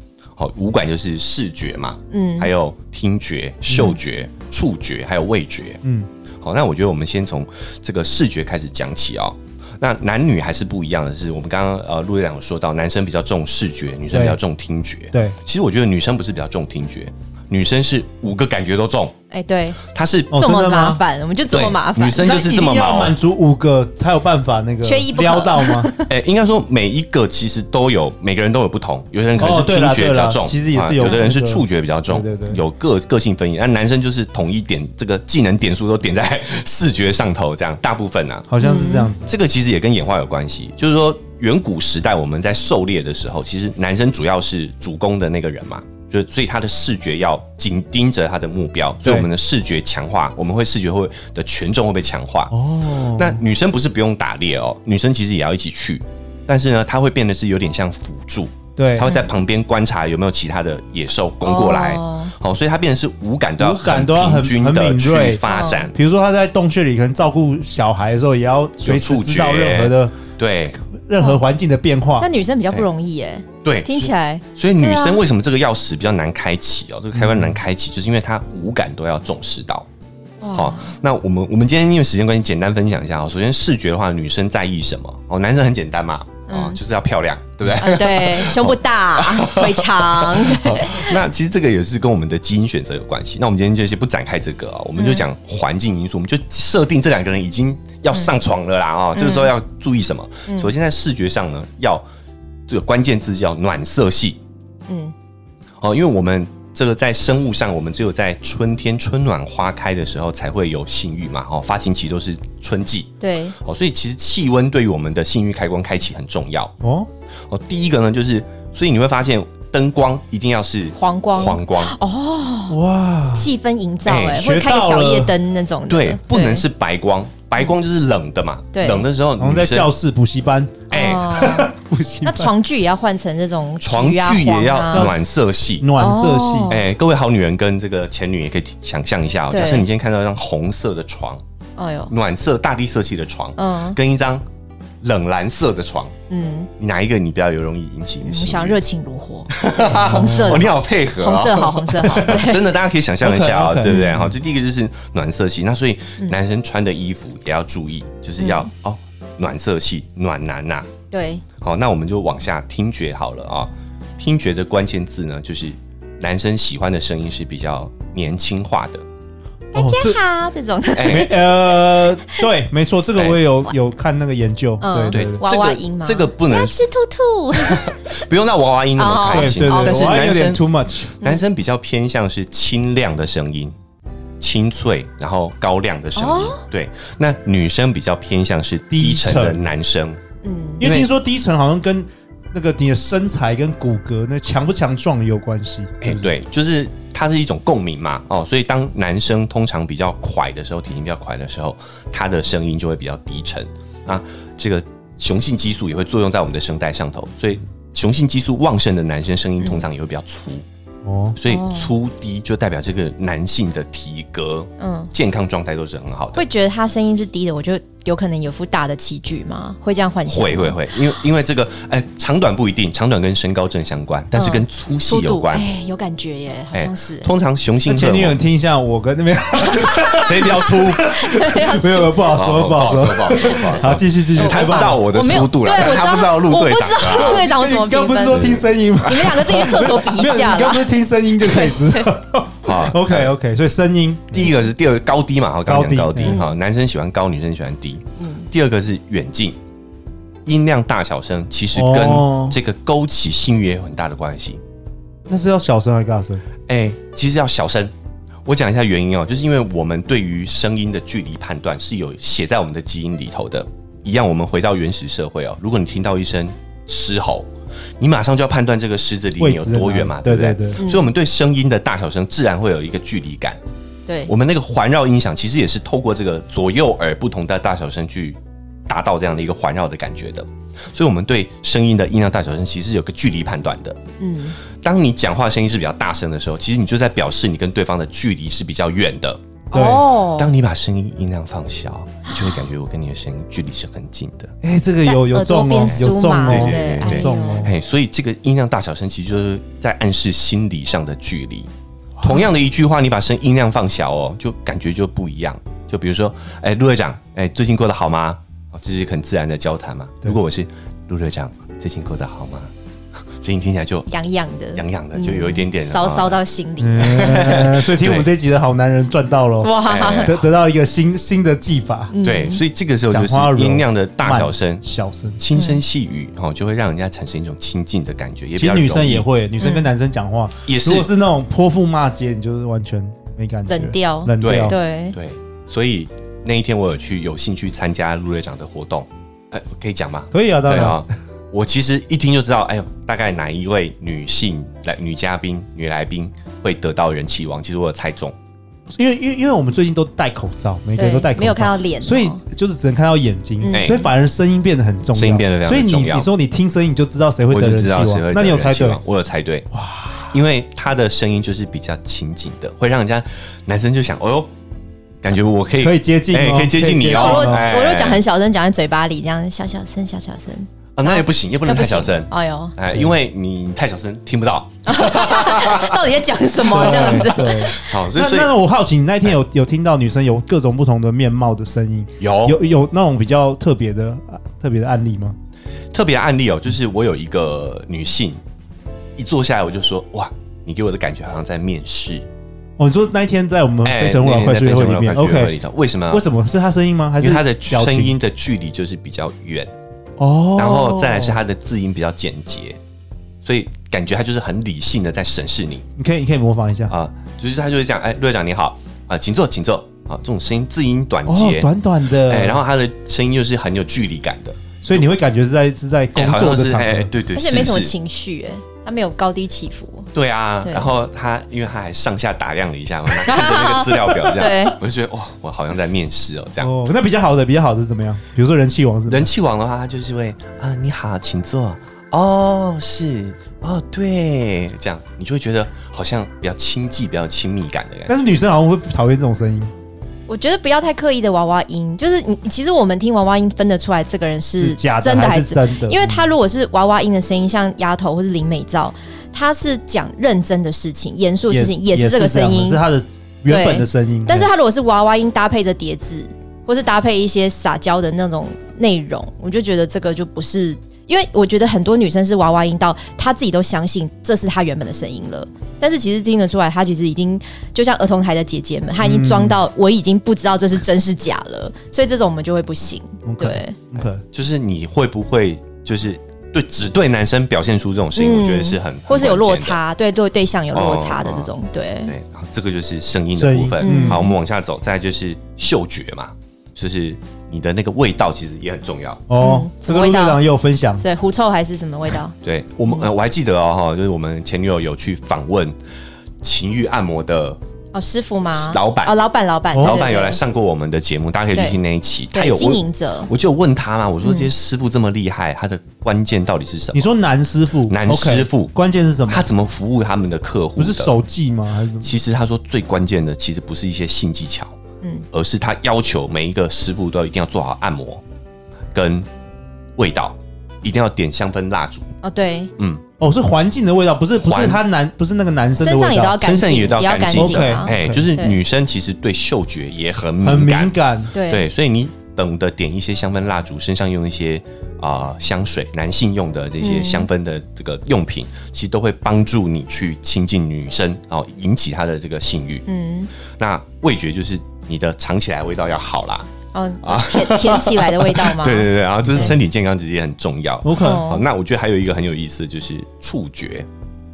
好，五感就是视觉嘛，嗯，还有听觉、嗅觉、触觉，还有味觉，嗯嗯。好，那我觉得我们先从这个视觉开始讲起哦。那男女还是不一样的是，我们刚刚呃陆队长有说到，男生比较重视觉，女生比较重听觉。对，其实我觉得女生不是比较重听觉，女生是五个感觉都重，哎，对，她是哦这真么的吗麻烦，我们就这对么麻女烦， 生就是这么那一定啊要忙满。足五个才有办法那个缺一不可撩到吗？ 哎、应该说每一个其实都有，每个人都有不同。有的人可能是哦对听啦觉比较对重，啦其实也是有啊有的人是那个触觉比较重，对对对有个个性分野。那男生就是统一点这个技能点数都点在 视觉上头，这样大部分啊，好像是这样子，这个其实也跟演化有关系。就是说，远古时代我们在狩猎的时候，其实男生主要是主攻的那个人嘛，就所以他的视觉要紧盯着他的目标，所以我们的视觉强化，我们会视觉会的权重会被强化。哦，那女生不是不用打猎哦，女生其实也要一起去，但是呢，她会变得是有点像辅助，对她，会在旁边观察有没有其他的野兽攻过来。哦好、所以她变成是五感都要五感都要很平均很的敏去锐哦发展。比如说他在洞穴里可能照顾小孩的时候，也要随时知道有触觉任何的对任何环境的变化那。女生比较不容易哎，对，听起来所以女对啊嗯生为什么这个钥匙比较难开启哦？这个开关难开启，就是因为她五感都要重视到。好、那我们我们今天因为时间关系，简单分享一下哦。首先，视觉的话，女生在意什么？哦，男生很简单嘛，哦，嗯就是要漂亮，对不对？啊，对，胸部 大，腿长，那其实这个也是跟我们的基因选择有关系。那我们今天就先不展开这个啊、我们就讲环境因素，我们就设定这两个人已经要上床了啦啊、这个时候要注意什么？首先在视觉上呢，要这个关键字叫暖色系。嗯嗯，哦，因为我们。这个在生物上，我们只有在春天春暖花开的时候才会有性欲嘛，哦，发情期都是春季，对，哦，所以其实气温对于我们的性欲开关开启很重要。哦，哦，第一个呢，就是所以你会发现灯光一定要是黄光哦黄光，哦哇，气氛营造哎哎，学会开个到小了夜灯那种的，对，不能是白光，白光就是冷的嘛。嗯对冷的时候我们在女教生室补习班，哎、哦补习 那班床具也要换成这种床橘啊具也黄啊要暖色系。暖色系，哦哎、各位好女人跟这个前女也可以想象一下、哦，对假设你今天看到一张红色的床，哎呦，暖色大地色系的床，嗯跟一张冷蓝色的床，嗯，你哪一个你比较有容易引起你的我性欲？想热情如火，对红色哦，你的，好配合、哦，红色好，红色好， 对真的，大家可以想象一下啊、 OK，OK 嗯对不对？好，这第一个就是暖色系，那所以嗯男生穿的衣服也要注意，就是要、哦暖色系，暖男呐、对，好，那我们就往下听觉好了啊、听觉的关键字呢，就是男生喜欢的声音是比较年轻化的。哦，这哈这种，没呃，对，没错，这个哎我也有有看那个研究，嗯对对对，对。娃这娃个音吗这个不那哦能吃兔兔， 不用到娃娃音那么开对心，对对，哦但是我还有男点生 too much，男生比较偏向是清亮的声音，清脆，然后高亮的声音。哦对，那女生比较偏向是低沉低的沉男生。嗯，因为听说低沉好像跟那个你的身材跟骨骼那强不强壮有关系。哎、对，就是它是一种共鸣嘛，哦，所以当男生通常比较快的时候，体型比较快的时候，他的声音就会比较低沉啊。这个雄性激素也会作用在我们的声带上头，所以雄性激素旺盛的男生声音通常也会比较粗，哦，所以粗低就代表这个男性的体格、嗯嗯健康状态都是很好的会。觉得他声音是低的，我就有可能有副大的器具吗？会这样幻想？会会。会，因为因为这个，哎、长短不一定，长短跟身高正相关，但是嗯跟粗细速有度关。哎，有感觉耶，好哎像是。 通常雄那性荷啊前尔女友蒙你听一下，我跟那边 谁比较粗？ 没有不好好说，不好说。不好说，不好好，说。继续继续你，太看不棒到我的我没有速度了对，我知道他不知道陆队我不长知道啊。陆队长我怎么你刚评不是分说？听声音吗？你们两个自己去厕所比一没有，你下刚啦不。是听声音就可以 知道。好 OK OK，所以声音啊第一个是第二个高低嘛，好，刚刚讲高高低嗯低哈，男生喜欢高，女生喜欢低。第二个是远近，音量大小声其实跟哦这个勾起性欲也有很大的关系。那是要小声还是大声？哎，其实要小声。我讲一下原因哦，就是因为我们对于声音的距离判断是有写在我们的基因里头的。一样，我们回到原始社会哦，如果你听到一声狮吼，你马上就要判断这个狮子离位你有置在多哪远嘛，对不对？对对，所以，我们对声音的大小声自然会有一个距离感。对我，们那个环绕音响其实也是透过这个左右耳不同的大小声去达到这样的一个环绕的感觉的。所以，我们对声音的音量大小声其实有个距离判断的。嗯，当你讲话声音是比较大声的时候，其实你就在表示你跟对方的距离是比较远的。对哦，当你把声音音量放小，你就会感觉我跟你的声音距离是很近的。哎，这个有在有耳朵中边哦，梳哎有中嘛哦，对不对有中哦。嘿，所以这个音量大小声其实就是在暗示心理上的距离。同样的一句话，你把声音量放小哦，就感觉就不一样。就比如说，哎，陆队长，哎，最近过得好吗？哦，这是很自然的交谈嘛。对如果我是陆队长，最近过得好吗？ 这音听起来就痒痒的，痒痒的，就有一点点骚骚的。哦到心里。嗯所以听我们这一集的好男人赚到了， 哇，哎得得到一个新新的技法，嗯对，所以这个时候就讲话柔是音量的大小声慢、小声。轻声细语，哦，就会让人家产生一种亲近的感觉，也比其较实女生容易也会，女嗯生跟男生讲话，也如果是是那种泼妇骂街，你就是完全没感觉，冷掉冷对掉。对，对。所以那一天我有去有兴趣参加陆队长的活动，哎，可以讲吗？可以啊，当对然。啊、我其实一听就知道，哎呦，大概哪一位女性来女嘉宾、女来宾会得到人气王？其实我有猜中，因为因为因为我们最近都戴口罩，每个人对都戴口，罩，没有看到脸哦，所以就是只能看到眼睛，嗯所以反而声音变得很重要。声音变得非所以常重你要你说你听声音你就知道谁会我得就人知气道谁会王，得那你有猜人气对王？我有猜对，哇！因为他的声音就是比较亲近的，会让人家男生就想，哦呦，感觉我可以可以接近哦哎可以接近你哦我可哦以接近。哎我若讲很小声，讲在嘴巴里，这样小小声，小小声，啊，那也不行，也不能那太不行小声。哎呦，哎，因为你太小声听不到，到底在讲什么？这样 子， 对，啊好，所以那所以那我好奇，你那天有有听到女生有各种不同的面貌的声音，有有有那种比较特别的啊特别的案例吗？特别案例哦，就是我有一个女性，一坐下来我就说，哇，你给我的感觉好像在面试，哦，你说那一天在我们非诚勿扰哎那天快在速约非会诚勿里扰面快速约会，OK，里头，为什么啊？为什么是她声音吗？还因是为她的表声情音的距离就是比较远，哦，然后再来是她的字音比较简洁，所以感觉她就是很理性的在审视你你可以你可以模仿一下，啊、就是她就会讲，哎，陆队长你好啊、请坐，请坐啊、这种声音字音短哦节，，短短的，哎，然后她的声音又是很有距离感的，所以你会感觉是在是在工哎好作像的是场合，哎，对对，而且没是什么是情绪，哎，他没有高低起伏，对啊，对然后他因为他还上下打量了一 下嘛，他看着那个资料表这样对，我就觉得哇，我好像在面试哦，这样。哦，那比较好的比较好的是怎么样？比如说人气王是吗人气王的话，他就是会啊，你好，请坐。哦，是哦，对，这样你就会觉得好像比较亲近、比较有亲密感的感觉。但是女生好像会讨厌这种声音，我觉得不要太刻意的娃娃音，就是你其实我们听娃娃音分得出来这个人是是假的真的还还是是真的？因为他如果是娃娃音的声音，像丫头或是林美照，他是讲认真的事情、严肃的事情，也是这个声样音是。他的原本的声音。哎但是他如果是娃娃音搭配着叠字，或是搭配一些撒娇的那种内容，我就觉得这个就不是。因为我觉得很多女生是娃娃音到她自己都相信这是她原本的声音了，但是其实听得出来，她其实已经就像儿童台的姐姐们，她已经装到我已经不知道这是真是假了，所以这种我们就会不行。 OK 对，嗯 OK，就是你会不会就是对只对男生表现出这种声音，嗯我觉得是很或是有落。很关键的差，对对对象有落差的这种，对。对，好这个就是声音声的音部分。嗯好，我们往下走，再来就是嗅觉嘛，就是你的那个味道其实也很重要。哦嗯，这个陆队长也有分享，对，狐臭还是什么味道？对我们，呃我还记得哦，哈，就是我们前女友有去访问情欲按摩的哦，师傅吗？老板哦，老板，老板，哦对老板，有来，对上过我们的节目，大家可以去对听那一期。他对有经问，嗯营嗯者，我就有问他嘛，我说这些师傅这么厉害，他的关键到底是什你么？说男师傅，男师傅 OK，关键是什么他？怎么服务他们的客户？不是。手技吗？还是什么？其实他说最关键的，其实不是一些性技巧，嗯而是他要求每一个师傅都一定要做好按摩跟味道，一定要点香氛蜡烛，哦，对，嗯哦，是环境的味道，不是不是环他男，不是那个男生的身上味也都要道，干身净，上也都要要干干净净啊 OK，哎、就是对女生其实对嗅觉也很很敏感敏，感。对对，所以你懂得点一些香氛蜡烛，身上用一些啊、香水，男性用的这嗯些香氛的这个用品，其实都会帮助你去亲近女生，然后引起她的这个性欲。嗯，那味觉就是你的尝起来味道要好啦，哦，甜甜起来的味 道吗？啊对对对，然后就是身体健康其实也很重要。 OK，好，哦，那我觉得还有一个很有意思的就是触觉，